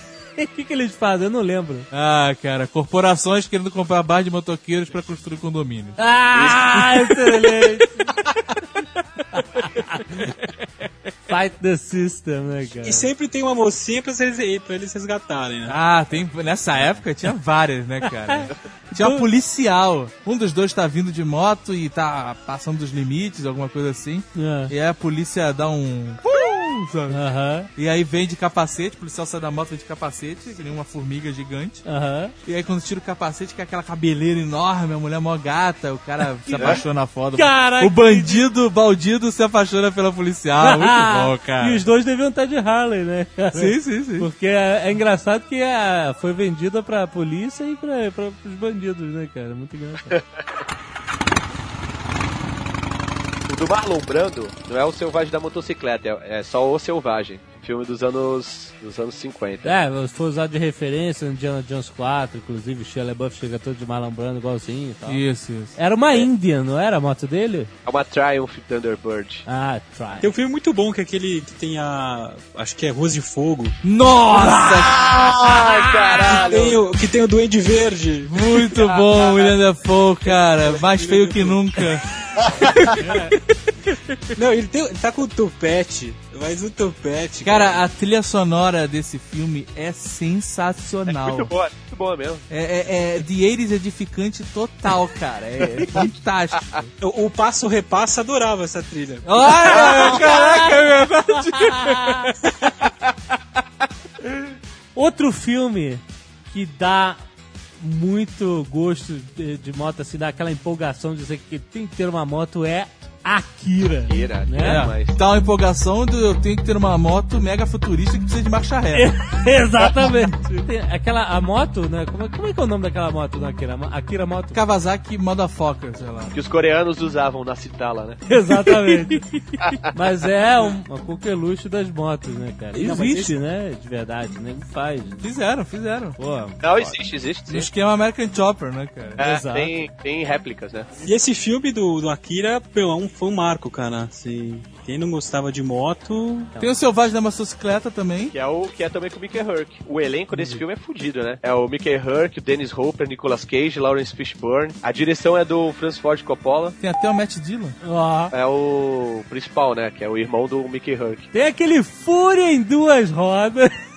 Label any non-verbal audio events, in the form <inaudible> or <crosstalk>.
O que, que eles fazem? Eu não lembro. Ah, cara, corporações querendo comprar bar de motoqueiros pra construir condomínios. Ah, excelente. Fight the system, né, cara? E sempre tem uma mocinha pra eles, pra eles resgatarem, né? Ah, tem, nessa época tinha várias, né, cara? Tinha uma policial. Um dos dois tá vindo de moto e tá passando dos limites, alguma coisa assim. Ah. E aí a polícia dá um. Sabe? Aham, E aí vem de capacete, o policial sai da moto vem de capacete, que nem uma formiga gigante. aham. E aí quando tira o capacete, que é aquela cabeleira enorme, a mulher mó gata, o cara <laughs> se apaixona foda. Caraca, o bandido, o baldido se apaixona pela policial. Muito <laughs> bom, cara. E os dois deviam estar de Harley, né? cara? <laughs> Sim, sim, sim. Porque é, é engraçado que é, foi vendida pra polícia e pra, pra, pros bandidos, né, cara? Muito engraçado. Do Marlon Brando não é o Selvagem da Motocicleta, é, é só o Selvagem. Filme dos anos, dos anos 50. é, foi usado de referência no Indiana Jones 4, inclusive o Shia LaBeouf chega todo de malambrando igualzinho e tal. Isso, isso. Era uma Indian, não era a moto dele? É uma Triumph Thunderbird. Ah, try. Tem um filme muito bom que é aquele que tem a. Acho que é Ruas de Fogo. Nossa! Ai, caralho! Tem o, que tem o Duende Verde. Muito bom, William Dafoe, cara. Mais feio que nunca. <laughs> Não, ele, tem, ele tá com o tupete. Mas o tupete. Cara, a trilha sonora desse filme é sensacional. Muito boa, muito boa mesmo. É, é, é The 80s edificante total, cara. É <laughs> fantástico. O, o Passo Repassa adorava essa trilha. <laughs> Olha, caraca, é verdade. <laughs> Outro filme que dá muito gosto de, de moto, assim, dá aquela empolgação de dizer que tem que ter uma moto é Akira. Akira, né? é. mas- Tá uma empolgação do eu tenho que ter uma moto mega futurista que precisa de marcha ré. <laughs> Exatamente. <laughs> Aquela a moto, né? Como, é- como é que é o nome daquela moto da Akira? Akira moto. Kawasaki Motherfucker, sei lá. Que os coreanos usavam na Citala, né? <laughs> Exatamente. Mas é um, uma coqueluche das motos, né, cara? Não, mas Existe, né? De verdade, né? Faz. Fizeram, fizeram. Pô, Não, existe, existe No sim. esquema American Chopper, né, cara? É, Exato. tem, tem réplicas, né? E esse filme do, do Akira, meu, é um, foi um marco, cara. Assim, quem não gostava de moto. Tem o Selvagem da Motocicleta também. Que é o que é também com o Mickey Hurk. O elenco desse filme é fudido, né? É o Mickey Hurk, o Dennis Hopper, Nicolas Cage, Lawrence Fishburne. A direção é do Francis Ford Coppola. Tem até o Matt Dillon. ó. É o principal, né? Que é o irmão do Mickey Hurk. Tem aquele Fúria em duas rodas. <laughs>